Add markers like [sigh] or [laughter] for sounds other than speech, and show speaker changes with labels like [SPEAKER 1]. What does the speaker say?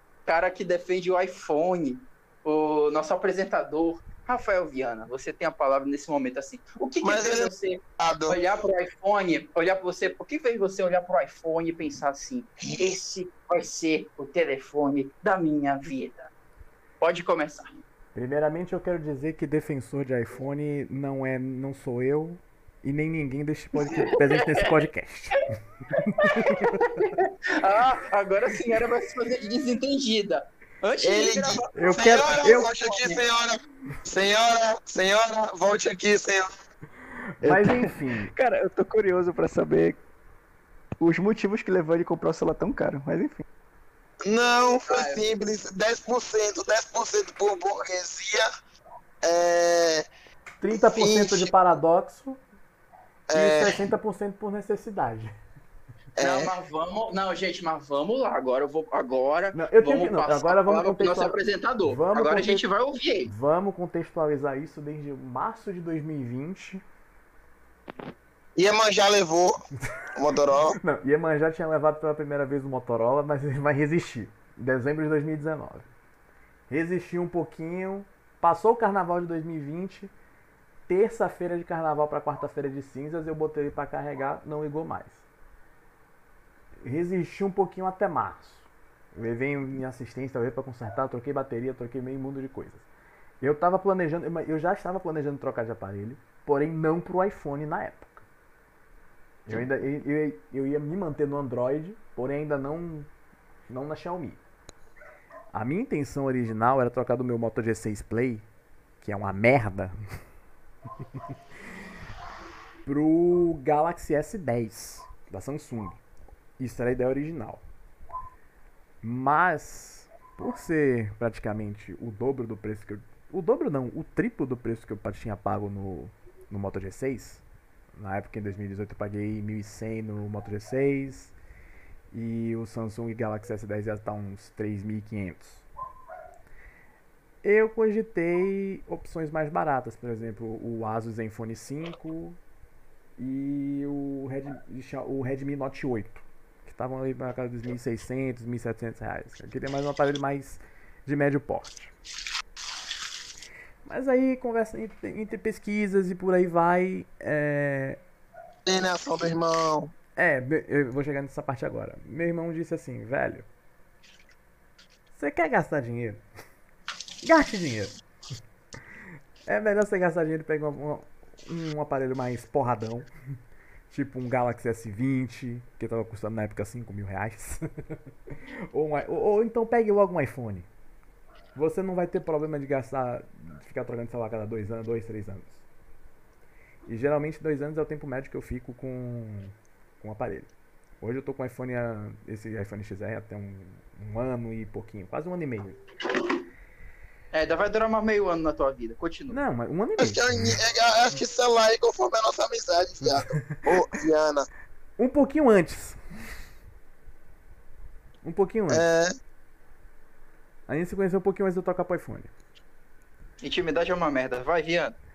[SPEAKER 1] cara que defende o iPhone, o nosso apresentador, Rafael Viana, você tem a palavra nesse momento assim. O que, que fez ele... você olhar para o iPhone, olhar para você, o que fez você olhar para o iPhone e pensar assim: esse vai ser o telefone da minha vida? Pode começar.
[SPEAKER 2] Primeiramente, eu quero dizer que defensor de iPhone não é, não sou eu e nem ninguém deste podcast, presente nesse podcast. [laughs]
[SPEAKER 1] ah, agora a senhora vai se fazer de desentendida. Antes
[SPEAKER 3] Ele,
[SPEAKER 1] de gravar...
[SPEAKER 2] Eu
[SPEAKER 3] senhora,
[SPEAKER 2] quero. Eu...
[SPEAKER 3] volte aqui, senhora. Senhora, senhora, volte aqui, senhora.
[SPEAKER 2] Mas enfim.
[SPEAKER 4] Cara, eu tô curioso pra saber os motivos que levou ele a comprar o celular tão caro, mas enfim.
[SPEAKER 3] Não, foi ah, simples. 10%, 10% por burguesia. É...
[SPEAKER 2] 30% 20... de paradoxo é... e 60% por necessidade.
[SPEAKER 1] É. Não, mas vamos. Não, gente, mas vamos lá. Agora eu vou. Agora.
[SPEAKER 2] Não, eu tenho que, não, agora vamos
[SPEAKER 1] contextualizar. nosso apresentador. Vamos agora context... a gente vai ouvir.
[SPEAKER 2] Vamos contextualizar isso desde março de 2020.
[SPEAKER 3] Iemanjá levou o Motorola. [laughs]
[SPEAKER 2] não, Iemanjá tinha levado pela primeira vez o Motorola, mas [laughs] vai resistir. Em dezembro de 2019. Resistiu um pouquinho. Passou o carnaval de 2020. Terça-feira de carnaval para quarta-feira de cinzas, eu botei ele para carregar, não ligou mais resisti um pouquinho até março. Levei em assistência para consertar, troquei bateria, troquei meio mundo de coisas. Eu estava planejando, eu já estava planejando trocar de aparelho, porém não para o iPhone na época. Eu ainda eu, eu, ia me manter no Android, porém ainda não não na Xiaomi. A minha intenção original era trocar do meu Moto G6 Play, que é uma merda, [laughs] [laughs] pro Galaxy S10 da Samsung. Isso era a ideia original. Mas, por ser praticamente o dobro do preço que eu. O dobro não, o triplo do preço que eu tinha pago no, no Moto G6. Na época, em 2018, eu paguei 1.100 no Moto G6. E o Samsung Galaxy S10 ia estar uns 3.500. Eu cogitei opções mais baratas, por exemplo, o Asus Zenfone 5 e o Redmi, o Redmi Note 8 estavam ali para casa dos 1.600, 1.700 reais. Eu queria mais um aparelho mais de médio porte. Mas aí, conversa entre, entre pesquisas e por aí vai. É...
[SPEAKER 3] Alienação do irmão.
[SPEAKER 2] É, eu vou chegar nessa parte agora. Meu irmão disse assim, velho. Você quer gastar dinheiro? Gaste dinheiro. É melhor você gastar dinheiro e pegar um, aparelho mais porradão Tipo um Galaxy S20, que tava custando na época 5 mil reais. [laughs] ou, um, ou, ou, então pegue logo um iPhone. Você não vai ter problema de gastar, de ficar trocando celular cada dois anos, dois, três anos. E geralmente dois anos é o tempo médio que eu fico com, com o aparelho. Hoje eu tô com iPhone, esse iPhone XR até um, um ano e pouquinho, quase um ano e meio.
[SPEAKER 1] É, ainda vai durar mais meio ano na tua vida. Continua.
[SPEAKER 2] Não, mas um ano e meio.
[SPEAKER 3] Acho que, eu, acho que celular aí conforme a nossa amizade, viado. [laughs] Ô, Diana.
[SPEAKER 2] Um pouquinho antes. Um pouquinho antes. É. A gente se conheceu um pouquinho antes de eu tocar pro iPhone.
[SPEAKER 1] Intimidade é uma merda. Vai, Viana.